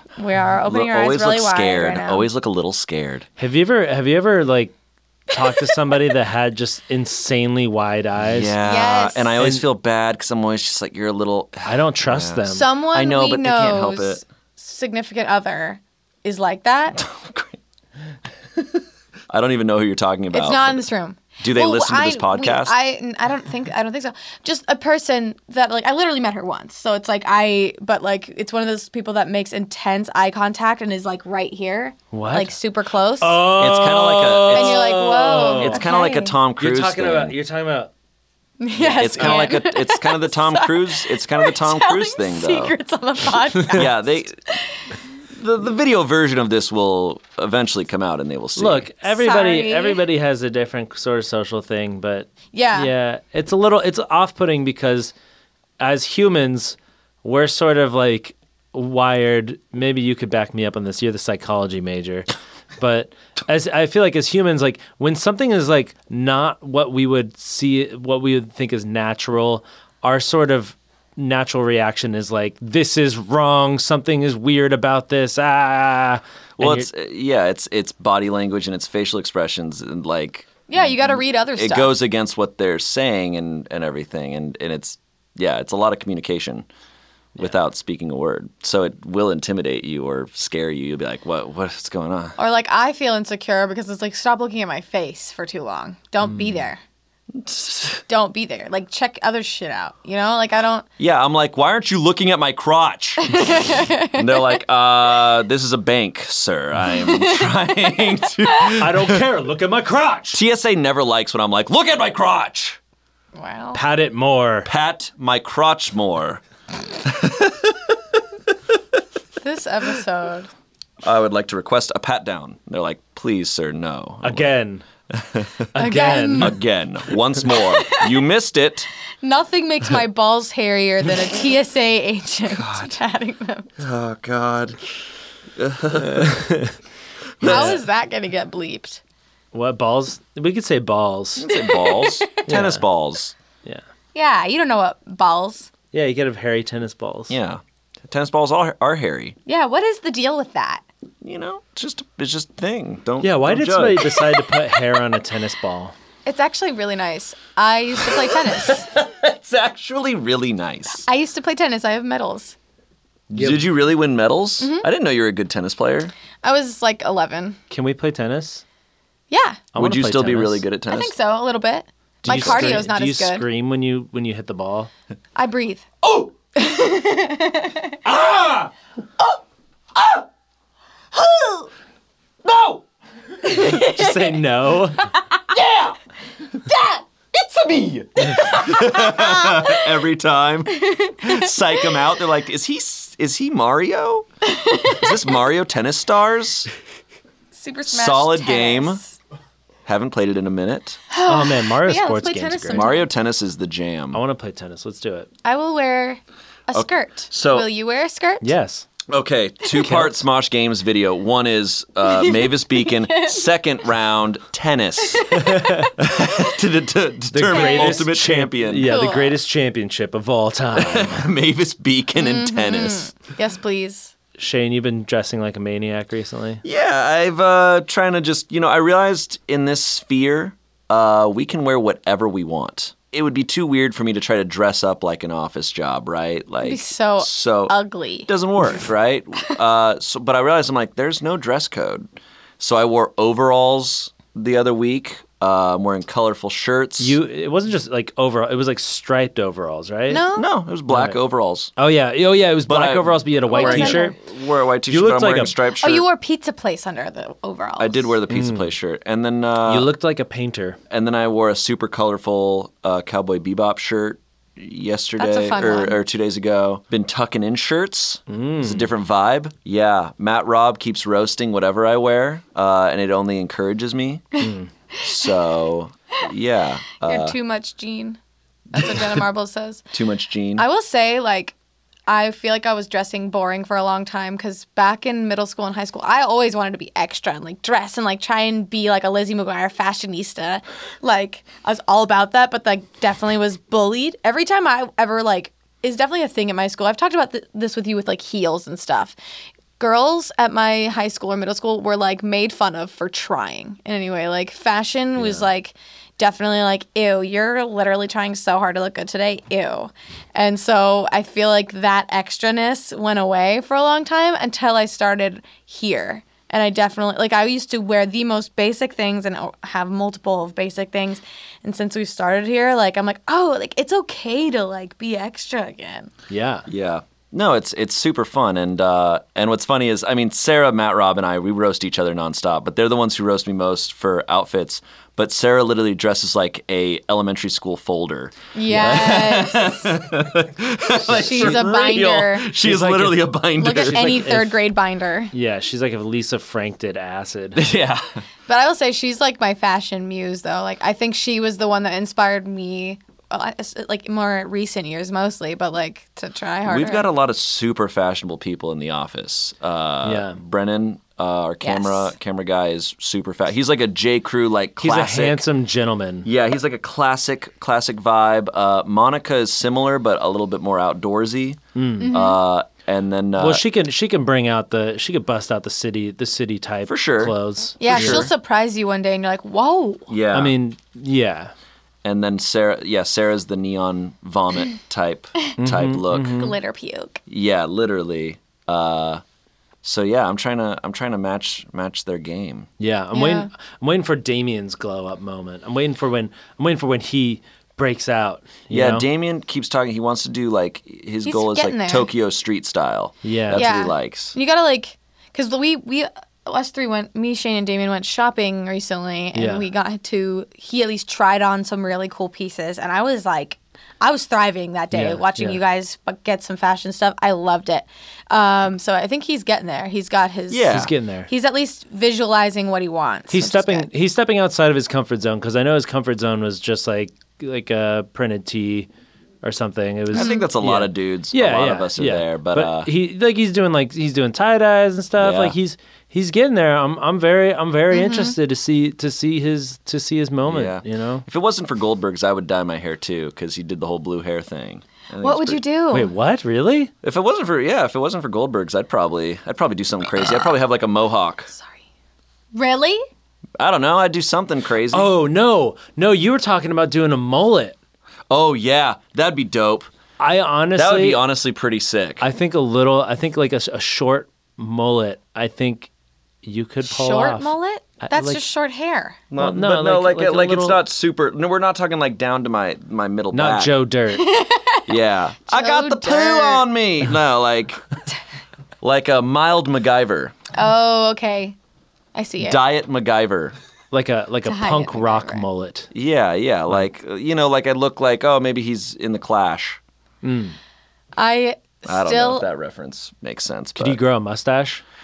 We are opening our eyes always really look wide scared. right now. always look a little scared. Have you ever have you ever like talked to somebody that had just insanely wide eyes? Yeah. Yes. And I always And- feel bad because I'm always just like, you're a little. I don't trust them. Someone I know, we but they knows can't help it. significant other is like that. I don't even know who you're talking about. It's not but in this room. Do they listen to this we- podcast? I I don't think I don't think so. Just a person that like I literally met her once, so it's like I but like it's one of those people that makes intense eye contact and is like right here, What? like super close. It's kind of like a. and It's, you're like whoa. it's kind of like a okay. Tom Cruise Oh. You're talking thing. about you're talking about Yes, it's kind of like a. It's kind of the Tom Cruise. It's kind of the Tom Cruise thing, though. Secrets on the podcast. Yeah, they. The, the video version of this will eventually come out, and they will see. Look, everybody Sorry. everybody has a different sort of social thing, but Yeah. Yeah, it's a little it's off-putting because as humans, we're sort of like wired, maybe you could back me up on this. You're the psychology major. But as I feel like as humans like when something is like not what we would see what we would think is natural, our sort of natural reaction is like this is wrong, something is weird about this. Ah. And well, you're- it's yeah, it's it's body language and it's facial expressions, and like yeah, you got to read other it stuff. goes against what they're saying and, and everything and, and it's yeah it's a lot of communication without speaking a word so it will intimidate you or scare you you'll be like what what's going on or like I feel insecure because it's like stop looking at my face for too long. Don't be there. Don't be there. Like check other shit out. You know, like I don't. yeah i'm like why aren't you looking at my crotch and they're like uh this is a bank sir i'm trying to I don't care. Look at my crotch. tsa never likes when i'm like look at my crotch Well, Pat it more. pat my crotch more this episode. i would like to request a pat down they're like please sir no I'm like, Again. Again. again once more you missed it Nothing makes my balls hairier than a TSA agent patting them. oh god How is that going to get bleeped? What balls? We could say balls. Say balls. Tennis balls. Yeah. Yeah, you don't know what balls. Yeah, you could have hairy tennis balls. Yeah. Tennis balls are, are hairy. Yeah, what is the deal with that? You know, it's just it's just a thing. Don't Yeah, why don't did judge. somebody decide to put hair on a tennis ball? It's actually really nice. I used to play tennis. It's actually really nice. I used to play tennis. I have medals. Did you really win medals? Mm-hmm. I didn't know you were a good tennis player. I was like 11. Can we play tennis? Yeah, I Would wanna you play still be tennis. really good at tennis? I think so, a little bit. Do my you cardio scream- is not do as you good. scream when you when you hit the ball? I breathe. Just say no. Every time, psych them out. They're like, "Is he is he Mario? Is this Mario Tennis Stars? Super Smash Solid tennis. Haven't played it in a minute. Oh man, Mario Yeah, let's sports play games tennis are great. sometime. Mario Tennis is the jam." I want to play tennis. Let's do it. I will wear a skirt. so- will you wear a skirt? Yes. Okay, two part Smosh Games video. One is uh, Mavis Beacon, second round tennis to, de- to determine greatest ultimate champion. Yeah, the Cool. greatest championship of all time. Mavis Beacon in tennis. Yes, please. Shane, you've been dressing like a maniac recently. Yeah, I've uh, trying to just you know I realized in this sphere uh, we can wear whatever we want. It would be too weird for me to try to dress up like an office job, right? Like Be so so ugly. It doesn't work, right? uh, so, but I realized I'm like, there's no dress code. So I wore overalls the other week. Uh, I'm wearing colorful shirts. You it wasn't just like overall, it was like striped overalls, right? No. No, it was black Right. overalls. Oh yeah, oh yeah. It was black I- overalls, but you had a white was I T-shirt. Wear a white t-shirt. but looked I'm like wearing a- a striped Oh, shirt. you wore pizza place under the overalls. I did wear the pizza place shirt, and then uh, Mm. You looked like a painter. and then I wore a super colorful uh, cowboy bebop shirt yesterday fun or, one. or two days ago. Been tucking in shirts. It's a different vibe. Yeah, Matt Robb keeps roasting whatever I wear, uh, and it only encourages me. So yeah, uh, You're too much Jean. That's what Jenna Marbles says. too much Gene. I will say, like, I feel like I was dressing boring for a long time because back in middle school and high school, I always wanted to be extra and like dress and like try and be like a Lizzie McGuire fashionista. Like I was all about that, but like definitely was bullied every time I ever like is definitely a thing at my school. I've talked about th- this with you with like heels and stuff. Girls at my high school or middle school were like made fun of for trying in any way. Like fashion was like definitely like ew you're literally trying so hard to look good today ew and so i feel like that extraness went away for a long time until i started here and i definitely like i used to wear the most basic things and oh, have multiple of basic things and since we've started here like i'm like oh like it's okay to like be extra again Yeah. Yeah. No, it's it's super fun, and uh, and what's funny is, I mean, Sarah, Matt, Rob, and I we roast each other nonstop, but they're the ones who roast me most for outfits. But Sarah literally dresses like a elementary school folder. yes she's a binder She is like literally a, binder. look at any if- third grade binder Yeah. She's like if Lisa Frank did acid. yeah. But I will say she's like my fashion muse, though. Like I think she was the one that inspired me, well, I- it's, like more recent years mostly, but like to try harder. We've got a lot of super fashionable people in the office. Uh, Yeah. Brennan, uh, our camera Yes. camera guy is super fat. He's like a J Crew like He's classic. a handsome gentleman. Yeah, he's like a classic, classic vibe. Uh, Monica is similar, but a little bit more outdoorsy. Uh, and then, uh, Hmm. Well, she can she can bring out the she could bust out the city the city type For sure. clothes. yeah, for sure. she'll surprise you one day, and you're like, "Whoa!" yeah. I mean, yeah. and then Sarah, yeah, Sarah's the neon vomit type Mm-hmm. type look. Glitter puke. Yeah, literally. Uh, so yeah, I'm trying to I'm trying to match match their game. Yeah, I'm Yeah. waiting. I'm waiting for Damien's glow up moment. I'm waiting for when I'm waiting for when he breaks out. you Yeah, know? Damien keeps talking. He wants to do like his He's goal is like getting there. Tokyo street style. Yeah. that's what Yeah. he likes. You gotta like, because we we us three went. Me, Shane, and Damien went shopping recently, and Yeah. we got to. He at least tried on some really cool pieces, and I was like, I was thriving that day Yeah, watching yeah. you guys bu- get some fashion stuff. I loved it. Um, so I think he's getting there. He's got his. Yeah. he's getting there. He's at least visualizing what he wants. he's which is stepping good. he's stepping outside of his comfort zone because I know his comfort zone was just like like a printed tee or something. It was I think that's a lot of dudes. Mm-hmm. yeah, a lot yeah, of us are yeah. there, but, uh, he like he's doing like he's doing tie dyes and stuff. Yeah. Like he's he's getting there. I'm I'm very I'm very Mm-hmm. interested to see to see his to see his moment. You know. If it wasn't for Goldberg's, I would dye my hair too because he did the whole blue hair thing. I think What it's would you pretty- do? Wait, what? Really? If it wasn't for yeah, if it wasn't for Goldberg's, I'd probably I'd probably do something crazy. I'd probably have like a mohawk. Really? I don't know. I'd do something crazy. Oh no, no! You were talking about doing a mullet. Oh, yeah, that'd be dope. I honestly, That would be honestly pretty sick. I think a little. I think like a, s- a short mullet. I think you could pull short off. mullet? I- That's like- Mm-hmm. just short hair. Well, no, but no, like- like like a like little- it's not super. No, we're not talking like down to my my middle. Not back. Joe Dirt. Yeah, I got the poo Dirt. on me. No, like like a mild MacGyver, Oh, okay. I see it. diet MacGyver. like a like a Diet punk rock MacGyver. mullet. Yeah, yeah. Like uh, you know, like I look like oh maybe he's in the Clash. I still. I don't know if that reference makes sense. Could you grow a mustache?